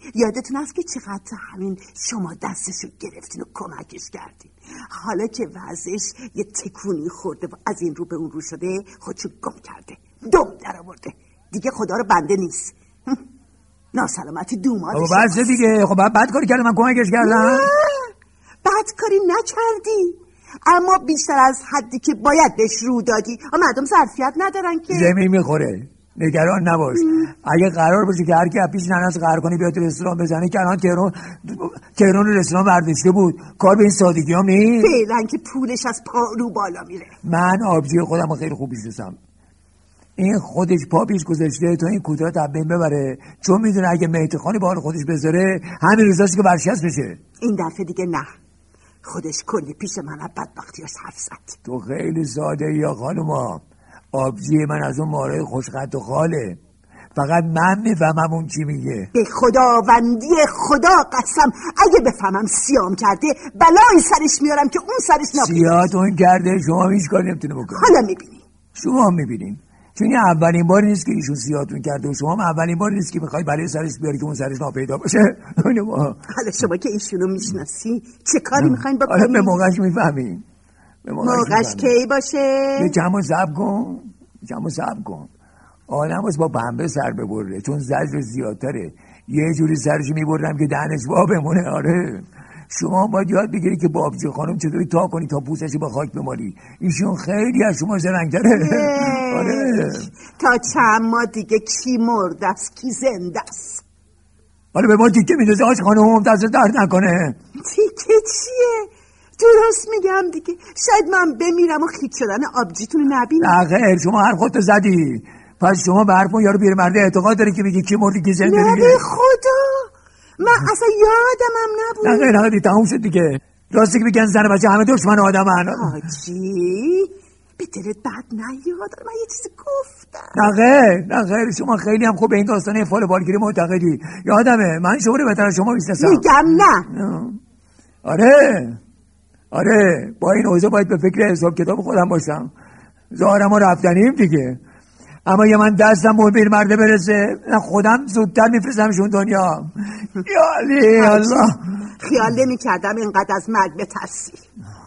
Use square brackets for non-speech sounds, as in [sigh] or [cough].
یادتون هست که چقدر همین شما دستشو گرفتین و کمکش کردین حالا که وضعش یه تکونی خورده و از این رو به اون رو شده خودشو گم کرده دم در آورده دیگه خدا رو بنده نیست هم. ناسلامتی دوماد بابا شماست. بس دیگه خب بعد بد کاری کردم من کمکش کردم بد کاری نکردی اما بیشتر از حدی که باید بهش رو دادی و مردم ظرفیت ندارن که زمین میخوره نگران نباش اگه قرار باشه که هر کی از پیش ننس قرار کنی بیاد تو رستوران بزنه که الان تهران تهران رو رستوران برداشته بود کار به این سادگی هم نیست فعلا که پولش از پا رو بالا میره من آبجی خودم رو خیلی خوب میشناسم این خودش پا پیش گذاشته تا این کوتاه تبین ببره چون میدونه اگه مهدی خانی به حال خودش بذاره همین روزاش که برشکست بشه این دفعه دیگه نه خودش کلی پیش من از بدبختیاش حرف زد تو خیلی ساده ای یا خانوما آبجی من از اون مارای خوشخط و خاله فقط من میفهمم اون چی میگه به خداوندی خدا قسم اگه بفهمم سیام کرده بلایی سرش میارم که اون سرش نبود سیاتون کرده شما هم هیچ کاری نمیتونه بکنید حالا میبینی شما هم میبینین چون این اولین بار نیست که ایشون سیاتون کرده و شما هم اولین بار نیست که میخوای برای سرش بیاری که اون سرش ناپیدا باشه [laughs] اونو ما حالا شما که ایشونو میشناسی چه کاری میخواین آره به بله. بکنین موقعش میفهمیم به موقعش می‌فهمیم. کی باشه یه کم سب کن یه کم سب کن آدم باز با بمبه سر ببره چون زجر زیادتره یه جوری سرش میبرم که دهنش وا بمونه آره شما باید یاد بگیری که بابجی خانم چطوری تا کنی تا پوستش رو به خاک بمالی ایشون خیلی از شما زرنگتره آره تا چند ماه دیگه کی مرد است کی زنده است حالا آره، به ما تیکه میدازه آش خانم دست درد نکنه تیکه چیه درست میگم دیگه شاید من بمیرم و خیت شدن آبجیتون رو نبینم نه خیر شما حرف خودتو زدی پس شما به حرف اون یارو پیرمرده اعتقاد داری که میگی کی مردی کی زنده نه دیگه به خدا من اصلا یادمم نه نبود غیر عادی تموم شد دیگه راستی که میگن زن و بچه همه دشمن آدم حاجی به دلت بد نیاد من یه چیزی گفتم نه غیر نه غیر شما خیلی هم خوب به این داستانه فال بالگیری معتقدی یادمه من شما رو بهتر از شما میشناسم میگم نه آره آره با این اوضاع باید به فکر حساب کتاب خودم باشم ظاهرم ما رفتنیم دیگه اما یه من دستم به پیر مرده برسه نه خودم زودتر میفرستمشون دنیا یالی الله خیال نمی کردم اینقدر از مرگ بترسی